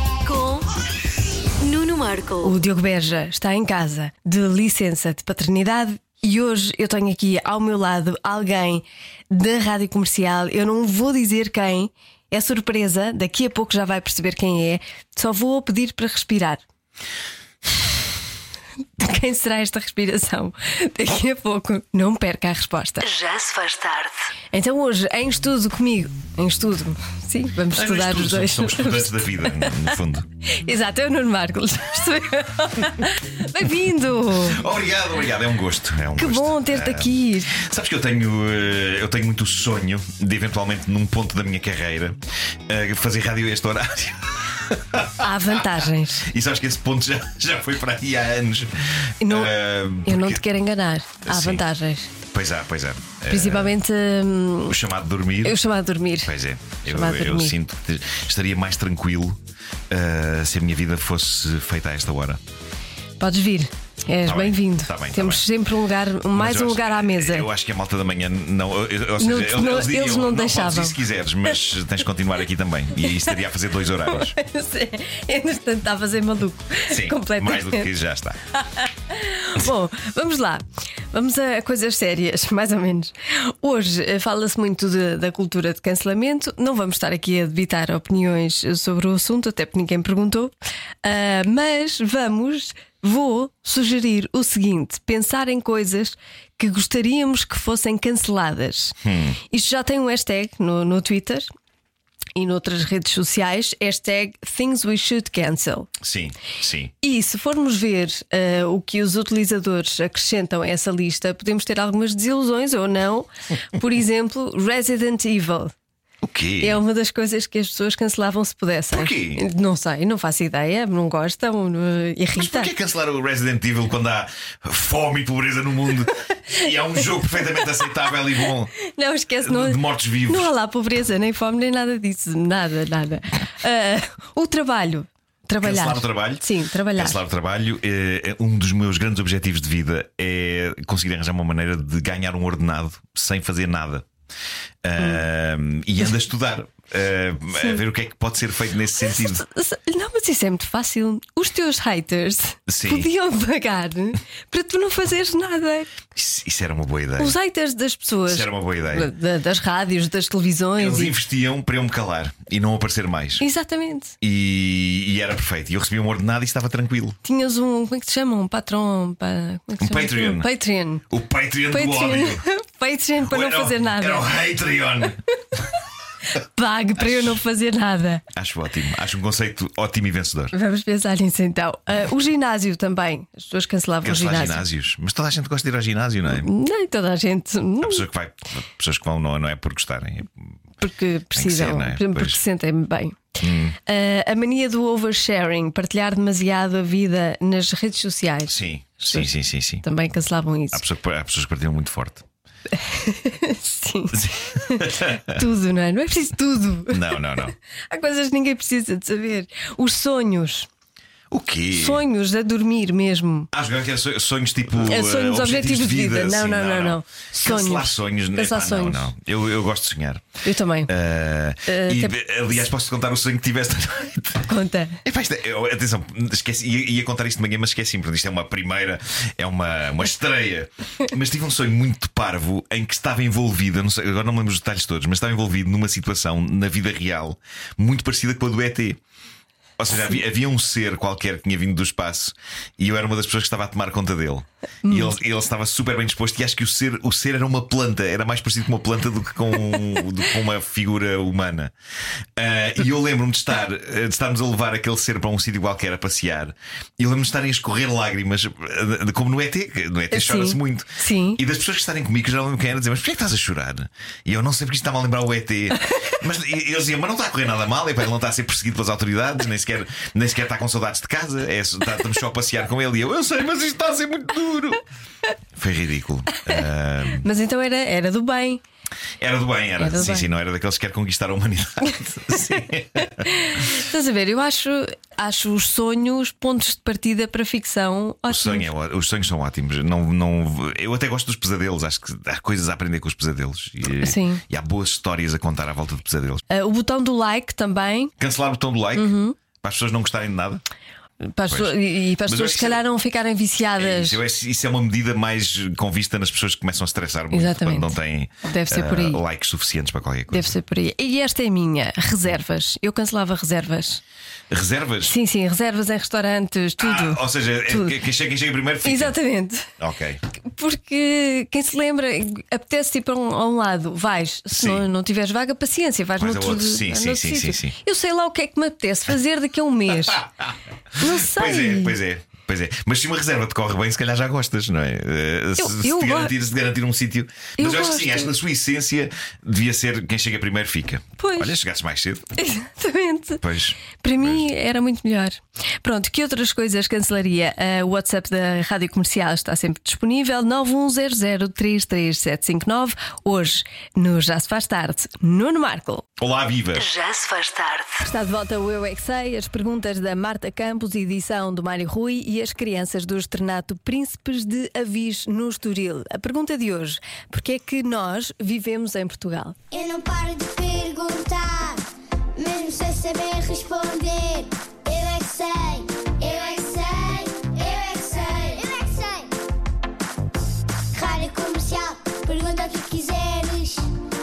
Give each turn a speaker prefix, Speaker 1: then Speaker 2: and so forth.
Speaker 1: Com Nuno Marco.
Speaker 2: O Diogo Beja está em casa de licença de paternidade e hoje eu tenho aqui ao meu lado alguém da rádio comercial. Eu não vou dizer quem, é surpresa, daqui a pouco já vai perceber quem é. Só vou pedir para respirar. De quem será esta respiração? Daqui a pouco, não perca a resposta.
Speaker 1: Já se faz tarde.
Speaker 2: Então, hoje, em estudo comigo, em estudo, sim, vamos estudar os dois.
Speaker 3: Somos estudantes da vida, no fundo.
Speaker 2: Exato, é o Nuno Marco. Bem-vindo!
Speaker 3: Obrigado, obrigado. É um gosto. É um
Speaker 2: Que
Speaker 3: gosto.
Speaker 2: bom ter-te
Speaker 3: Ah,
Speaker 2: aqui.
Speaker 3: Sabes que eu tenho, eh, eu tenho muito o sonho de eventualmente, num ponto da minha carreira, eh, fazer rádio a este horário.
Speaker 2: Há vantagens.
Speaker 3: E sabes que esse ponto já, já foi para aí há anos.
Speaker 2: E não-
Speaker 3: Ah,
Speaker 2: Eu não
Speaker 3: porque-
Speaker 2: te quero enganar. Há
Speaker 3: Sim.
Speaker 2: vantagens.
Speaker 3: Pois há, pois há. Eh,
Speaker 2: Principalmente hum,
Speaker 3: o chamado dormir.
Speaker 2: eu chamado a dormir.
Speaker 3: Pois é, eu,
Speaker 2: Chamado
Speaker 3: eu
Speaker 2: dormir.
Speaker 3: sinto que estaria mais tranquilo ah, se a minha vida fosse feita a esta hora.
Speaker 2: Podes vir. És
Speaker 3: Tá bem,
Speaker 2: bem-vindo.
Speaker 3: tá bem, tá
Speaker 2: Temos
Speaker 3: bem.
Speaker 2: sempre um lugar, mais
Speaker 3: Mas
Speaker 2: um
Speaker 3: eu acho-
Speaker 2: lugar à mesa.
Speaker 3: Eu acho que a malta da manhã não. eu- eu- ou seja,
Speaker 2: Não-
Speaker 3: eles,
Speaker 2: não-
Speaker 3: eles diriam,
Speaker 2: eles não
Speaker 3: podes ir
Speaker 2: deixavam."
Speaker 3: se quiseres, mas tens de continuar aqui também. E isso estaria a fazer dois horários.
Speaker 2: Entretanto, está a fazer maluco.
Speaker 3: Sim, mais
Speaker 2: Completamente.
Speaker 3: do que já está.
Speaker 2: Bom, vamos lá. Vamos a coisas sérias, mais ou menos. Hoje eh, fala-se muito de- da cultura de cancelamento. Não vamos estar aqui a debitar opiniões eh, sobre o assunto, até porque ninguém perguntou. Ah, mas vamos, vou sugerir o seguinte: pensar em coisas que gostaríamos que fossem canceladas. Isto já tem um hashtag no, no Twitter. E noutras redes sociais, hashtag Things We Should Cancel.
Speaker 3: Sim, sim.
Speaker 2: E se formos ver eh, o que os utilizadores acrescentam a essa lista, podemos ter algumas desilusões ou não. Por exemplo, Resident Evil
Speaker 3: O quê?
Speaker 2: é uma das coisas que as pessoas cancelavam se pudessem.
Speaker 3: Porquê?
Speaker 2: Não sei, não faço ideia, não gostam, eh,
Speaker 3: Mas
Speaker 2: irrita.
Speaker 3: porquê cancelar o Resident Evil quando há fome e pobreza no mundo? e há um jogo perfeitamente aceitável e bom
Speaker 2: Não, esquece, não.
Speaker 3: de mortos-vivos.
Speaker 2: Não há lá pobreza, nem fome, nem nada disso. Nada, nada. Ah, o trabalho. Trabalhar.
Speaker 3: Cancelar o trabalho.
Speaker 2: Sim, trabalhar.
Speaker 3: Cancelar o trabalho. eh, é um dos meus grandes objetivos de vida é conseguir arranjar uma maneira de ganhar um ordenado sem fazer nada. Ah, E ando a estudar. ah, a ver o que é que pode ser feito nesse sentido.
Speaker 2: Não, mas isso é muito fácil. Os teus haters
Speaker 3: Sim.
Speaker 2: podiam pagar para tu não fazeres nada.
Speaker 3: Isso, isso era uma boa ideia.
Speaker 2: Os haters das pessoas.
Speaker 3: Isso era uma boa ideia.
Speaker 2: da- das rádios, das televisões.
Speaker 3: Eles
Speaker 2: e-
Speaker 3: investiam para eu me calar e não aparecer mais.
Speaker 2: Exatamente.
Speaker 3: E, e era perfeito. E eu recebia um ordenado e estava tranquilo.
Speaker 2: Tinhas um, como é que se chama? Um patrão. pa- como é que se
Speaker 3: Um
Speaker 2: chama?
Speaker 3: Patreon.
Speaker 2: Um Patreon.
Speaker 3: O Patreon, do
Speaker 2: Patreon.
Speaker 3: ódio.
Speaker 2: Patreon para
Speaker 3: Ou
Speaker 2: não
Speaker 3: era o-
Speaker 2: fazer nada.
Speaker 3: Era o Patreon.
Speaker 2: Pague para eu não fazer nada.
Speaker 3: Acho ótimo. Acho um conceito ótimo e vencedor.
Speaker 2: Vamos pensar nisso então. Ah, o ginásio também. As pessoas cancelavam
Speaker 3: Cancelar
Speaker 2: o ginásio.
Speaker 3: ginásios. Mas toda a gente gosta de ir ao ginásio, não é?
Speaker 2: Nem toda a gente.
Speaker 3: Há pessoa que vai, pessoas que vão não, não é por gostarem.
Speaker 2: Porque precisam,
Speaker 3: não é?
Speaker 2: porque
Speaker 3: Pois. Hum.
Speaker 2: se sentem bem. Ah, a mania do oversharing, partilhar demasiado a vida nas redes sociais.
Speaker 3: Sim, sim, sim, sim, sim.
Speaker 2: Também cancelavam isso.
Speaker 3: Há, pessoa que- há pessoas que partiam muito forte.
Speaker 2: Sim. tudo, não é? Não é preciso tudo.
Speaker 3: Não, não, não.
Speaker 2: Há coisas que ninguém precisa de saber. Os sonhos.
Speaker 3: O quê?
Speaker 2: Sonhos a dormir mesmo.
Speaker 3: Ah, jogava que era so- sonhos tipo.
Speaker 2: É,
Speaker 3: eh,
Speaker 2: sonhos, objetivos de vida. Não,
Speaker 3: Sim,
Speaker 2: não, não, não.
Speaker 3: Cancelar
Speaker 2: Sonhos.
Speaker 3: sonhos. né?
Speaker 2: Cancelar
Speaker 3: Pá,
Speaker 2: sonhos.
Speaker 3: Não, não. Eu, eu gosto de sonhar.
Speaker 2: Eu também.
Speaker 3: Eh, e,
Speaker 2: até-
Speaker 3: Aliás, posso-te contar o sonho que tive esta noite.
Speaker 2: Conta.
Speaker 3: Epá, isto é- eu- atenção, esqueci, ia, ia contar isto de manhã, mas esqueci-me, porque isto é uma primeira, é uma, uma estreia. mas tive um sonho muito parvo em que estava envolvido, eu não sei, agora não me lembro os detalhes todos, mas estava envolvido numa situação na vida real muito parecida com a do ET. Ou seja, havia, havia um ser qualquer que tinha vindo do espaço e eu era uma das pessoas que estava a tomar conta dele. E ele, ele estava super bem disposto. E acho que o ser, o ser era uma planta, era mais parecido com uma planta do que com, um, do que com uma figura humana. Ah, e eu lembro-me de, estar, de estarmos a levar aquele ser para um sítio qualquer a passear. E eu lembro-me de estarem a escorrer lágrimas, ah, de- como no ET, que no ET
Speaker 2: Eh, Sim.
Speaker 3: chora-se muito.
Speaker 2: Sim.
Speaker 3: E das pessoas que estarem comigo, que eu já não lembro quem era, dizer, mas porquê é que estás a chorar? E eu não sei porque isto está-me a lembrar o ET. mas e- e eles diziam, mas não está a correr nada mal, e, pá, ele não está a ser perseguido pelas autoridades, nem sequer, nem sequer está com saudades de casa, é, só- está, estamos só a passear com ele. E eu, eu sei, mas isto está a ser muito duro. Foi ridículo. Ah,
Speaker 2: Mas então era, era do bem.
Speaker 3: Era do bem, era.
Speaker 2: Era do
Speaker 3: sim,
Speaker 2: bem.
Speaker 3: sim, não era daqueles que quer conquistar a humanidade. sim.
Speaker 2: Estás a ver? Eu acho, acho os sonhos pontos de partida para ficção.
Speaker 3: O sonho é ó- os sonhos são ótimos. Não, não, eu até gosto dos pesadelos. Acho que há coisas a aprender com os pesadelos. E,
Speaker 2: Sim.
Speaker 3: e há boas histórias a contar à volta de pesadelos.
Speaker 2: Ah, o botão do like também.
Speaker 3: Cancelar o botão do like
Speaker 2: Uhum.
Speaker 3: para as pessoas não gostarem de nada.
Speaker 2: Para as
Speaker 3: Pois.
Speaker 2: pessoas- e e para as
Speaker 3: Mas
Speaker 2: pessoas,
Speaker 3: eu
Speaker 2: se
Speaker 3: acho que isso-
Speaker 2: calhar, não ficarem
Speaker 3: É
Speaker 2: viciadas.
Speaker 3: isso, eu acho- isso é uma medida mais com vista nas pessoas que começam a estressar muito
Speaker 2: Exatamente.
Speaker 3: quando não têm
Speaker 2: Deve ser por
Speaker 3: ah,
Speaker 2: aí.
Speaker 3: likes suficientes para qualquer coisa.
Speaker 2: Deve ser por aí. E esta é a minha: reservas. Eu cancelava reservas.
Speaker 3: Reservas?
Speaker 2: Sim, sim, reservas em restaurantes, tudo.
Speaker 3: Ah, ou seja, é-
Speaker 2: Tudo.
Speaker 3: quem chega, quem chega primeiro fica.
Speaker 2: Exatamente.
Speaker 3: Ok.
Speaker 2: Porque quem se lembra, apetece ir para um, a um lado, vais. Se
Speaker 3: Sim.
Speaker 2: não, não tiveres vaga, paciência, vais,
Speaker 3: Vais
Speaker 2: no
Speaker 3: ao
Speaker 2: outro.
Speaker 3: outro. Sim, sim, sim, sim, sim.
Speaker 2: Eu sei lá o que é que me apetece fazer daqui a um mês. não sei.
Speaker 3: Pois é, pois é. Pois é, mas se uma reserva te corre bem, se calhar já gostas, não é? Eh, se,
Speaker 2: Eu-
Speaker 3: se
Speaker 2: eu
Speaker 3: te
Speaker 2: go-
Speaker 3: garantir, se te garantir um sítio.
Speaker 2: Eu
Speaker 3: Mas eu acho que sim,
Speaker 2: gosto.
Speaker 3: acho que na sua essência devia ser quem chega primeiro fica.
Speaker 2: Pois.
Speaker 3: Olha, chegaste mais cedo.
Speaker 2: Exatamente.
Speaker 3: Pois.
Speaker 2: Para mim era muito melhor. Pronto, que outras coisas cancelaria? Ah, o WhatsApp da Rádio Comercial está sempre disponível 910033759. Hoje, no Já Se Faz Tarde, Nuno Marco.
Speaker 3: Olá, viva!
Speaker 1: Já se faz tarde.
Speaker 2: Está de volta o Eu é Que Sei, as perguntas da Marta Campos, edição do Mário Rui e as crianças do Externato Príncipes de Avis no Estoril. A pergunta de hoje: porquê é que nós vivemos em Portugal?
Speaker 4: Eu não paro de perguntar, mesmo sem saber responder. Eu é que sei, eu é que sei, eu é que sei, eu é que sei. Rádio comercial, pergunta o que quiseres.